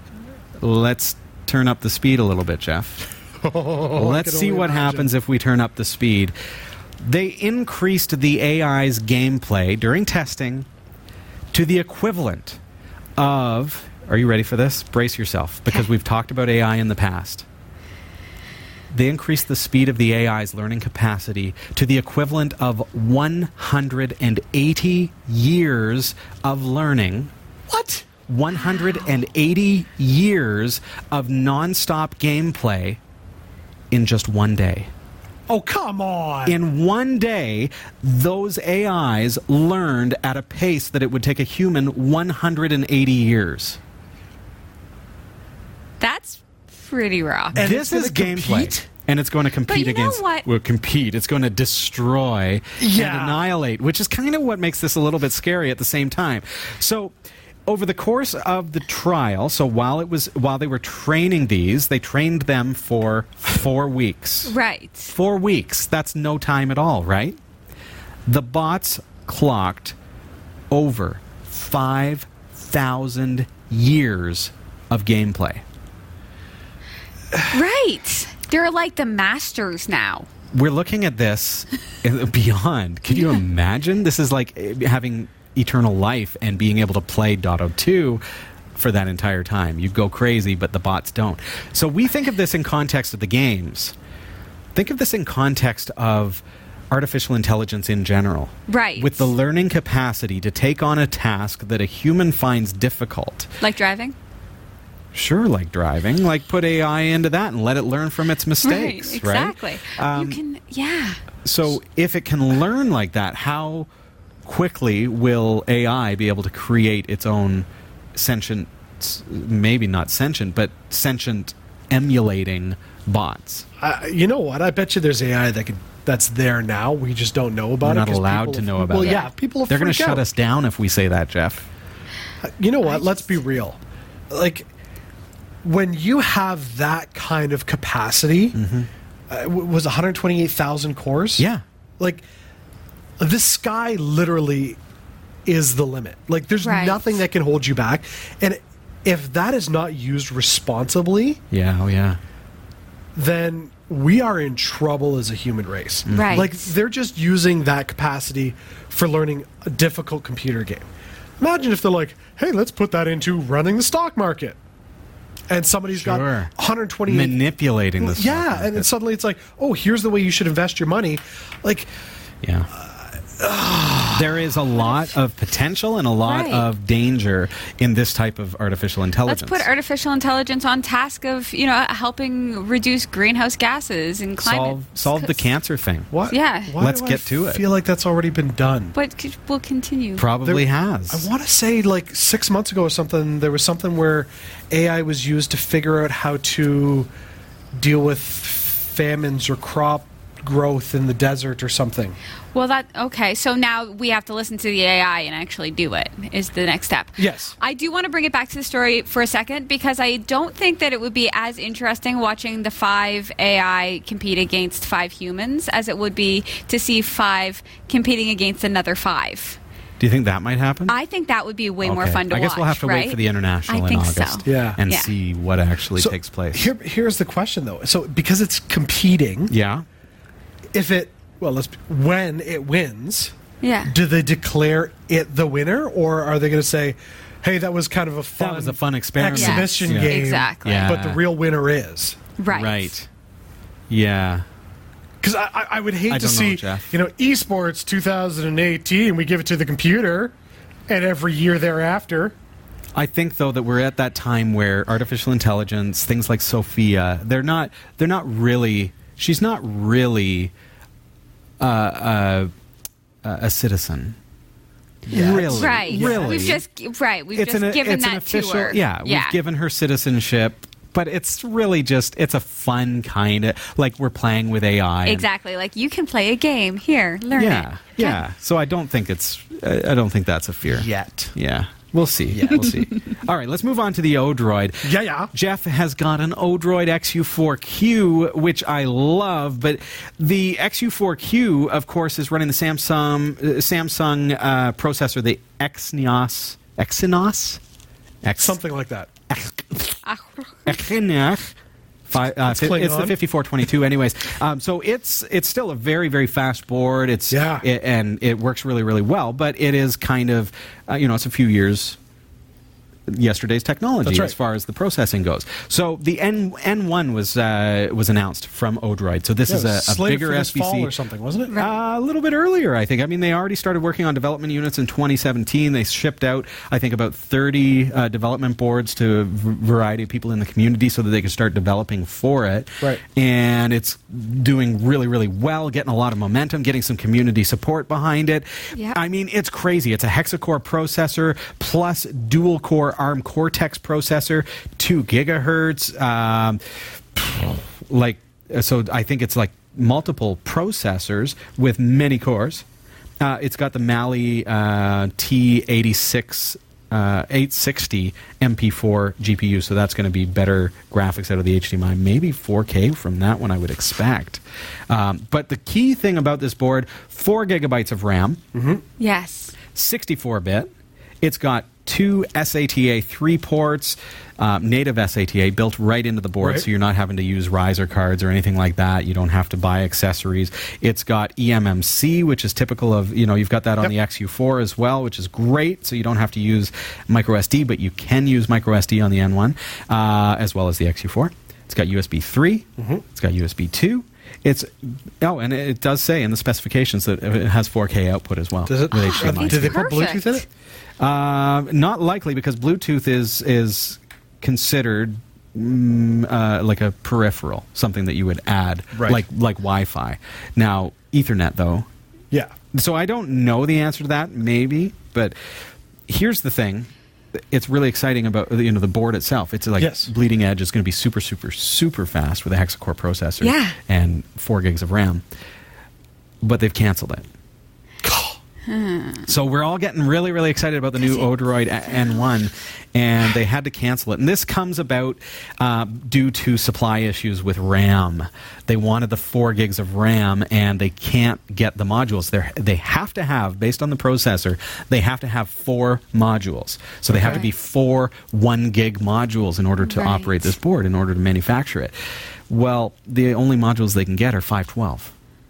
let's turn up the speed a little bit, Jeff. let's could see Oh, only what imagine. happens if we turn up the speed. They increased the AI's gameplay during testing to the equivalent of. Are you ready for this? Brace yourself because we've talked about AI in the past. They increased the speed of the AI's learning capacity to the equivalent of 180 years of learning. What? 180 years of nonstop gameplay in just one day. Oh, come on. In one day, those AIs learned at a pace that it would take a human 180 years. That's pretty raw. And this it's is gonna gameplay. compete? and it's going to compete you know against. what? Will compete. It's going to destroy and Yeah. annihilate, which is kind of what makes this a little bit scary at the same time. So. Over the course of the trial, so while it was while they were training these, they trained them for four weeks. Right. Four weeks. That's no time at all, right? The bots clocked over 5,000 years of gameplay. Right. They're like the masters now. We're looking at this beyond. Can you imagine? This is like eh, having eternal life and being able to play Dotto 2 for that entire time. You go crazy, but the bots don't. So we think of this in context of the games. Think of this in context of artificial intelligence in general. Right. With the learning capacity to take on a task that a human finds difficult. Like driving? Sure, like driving, like put AI into that and let it learn from its mistakes, right? Exactly. Um, you can, yeah. So if it can learn like that, how quickly will AI be able to create its own sentient, s- maybe not sentient, but sentient emulating bots? I, you know what? I bet you there's AI that could that's there now. We just don't know about We're it. not 'cause allowed people to will- know about well, it. yeah, people. will They're gonna freak shut out. Uh, us down if we say that, Jeff. You know what? Let's be real. Like when you have that kind of capacity, uh, w- was 128,000 cores? Mm-hmm. Yeah. Like the sky literally is the limit. Like there's Right. nothing that can hold you back. And if that is not used responsibly, Yeah, oh yeah. then we are in trouble as a human race. Mm. Right. Like they're just using that capacity for learning a difficult computer game. Imagine if they're like, "Hey, let's put that into running the stock market," and somebody's got Sure. 120. Manipulating this. yeah, and then suddenly it's like, "Oh, here's the way you should invest your money." Like, Yeah. There is a lot of potential and a lot Right. of danger in this type of artificial Let's intelligence. put artificial intelligence on task of, you know, helping reduce greenhouse gases and climate. solve solve the cancer thing. what? Yeah. why Let's do get I to it. Feel like that's already been done. But could, we'll continue. Probably There- has. I want to say like six months ago or something. There was something where AI was used to figure out how to deal with famines or crop growth in the desert or something. Well, that okay. So now we have to listen to the AI and actually do it. Is the next step? Yes. I do want to bring it back to the story for a second because I don't think that it would be as interesting watching the five AI compete against five humans as it would be to see five competing against another five. Do you think that might happen? I think that would be way more Okay. fun to I watch. guess we'll have to right? wait for the international I in think August So. Yeah. and Yeah. see what actually So, takes place. Here, here's the question though. So because it's competing, yeah. if it well, let's when it wins, Yeah. do they declare it the winner or are they going to say, "Hey, that was kind of a fun, was a fun experiment." Yes. exhibition Yeah. game," Exactly. Yeah. but the real winner is. Right. Yeah. Because I, I, I would hate I to don't know, see, Jeff. you know, esports 2018, we give it to the computer, and every year thereafter. I think though that we're at that time where artificial intelligence, things like Sophia, they're not they're not really she's not really uh, uh, a citizen. Really, Right. really. We've just right. We've just given that to her. Yeah, we've given her citizenship, but it's really just it's a fun kind of like we're playing with AI. and- Exactly. Like you can play a game here. Learn yeah, it. yeah. So I don't think it's I I don't think that's a fear Yet. Yeah. We'll see. We'll see. All right, let's move on to the Odroid. Yeah, yeah. Jeff has got an Odroid XU4Q, which I love, but the XU4Q, of course, is running the Samsung uh, Samsung uh, processor, the Exynos Exynos Ex- Something like that. Ah, Echrenach. Fi- uh, fi- it's the Klingon. 5422 anyways um, so it's it's still a very very fast board it's Yeah. it, and it works really really well but it is kind of uh, you know it's a few years yesterday's technology That's right. as far as the processing goes so the N- n1 was uh, was announced from odroid so this Yeah, it was is a, a slated bigger for this SBC fall or something, wasn't it? uh, a little bit earlier, I think. I mean, they already started working on development units in 2017. They shipped out, I think, about 30 uh, development boards to a v- variety of people in the community so that they could start developing for it. Right. And it's doing really, really well, getting a lot of momentum, getting some community support behind it. Yeah. I mean, it's crazy. It's a hexacore processor plus dual core ARM Cortex processor, two gigahertz. Um, like Uh, So I think it's like multiple processors with many cores. Uh, it's got the Mali uh, T86 uh, 860 MP4 GPU, so that's going to be better graphics out of the HDMI, maybe 4K from that one, I would expect. Um, but the key thing about this board: four gigabytes of RAM. Yes. 64 bit. It's got two SATA 3 ports, uh, native SATA built right into the board, Right. so you're not having to use riser cards or anything like that. You don't have to buy accessories. It's got E eMMC, which is typical of, you know, you've got that Yep. on the XU4 as well, which is great, so you don't have to use micro SD, but you can use micro SD on the N1 uh, as well as the XU4. It's got USB 3, Mm-hmm. it's got USB 2. It's oh, and it it does say in the specifications that it has 4K output as well. Does it? with uh, HDMI. did they put Perfect. Bluetooth in it? Uh, not likely because Bluetooth is is considered mm, uh, like a peripheral, something that you would add, Right. like like Wi-Fi. Now Ethernet though, Yeah. so I don't know the answer to that. Maybe, but here's the thing: it's really exciting about you know the board itself. It's like Yes. bleeding edge. It's going to be super, super, super fast with a hexa-core processor Yeah. and four gigs of RAM. But they've canceled it. So we're all getting really, really excited about the new Odroid A- N1, and they had to cancel it. And this comes about uh, due to supply issues with RAM. They wanted the four gigs of RAM, and they can't get the modules. They they have to have, based on the processor, they have to have four modules. So they have to be four one gig modules in order to Right. operate this board, in order to manufacture it. Well, the only modules they can get are five twelve.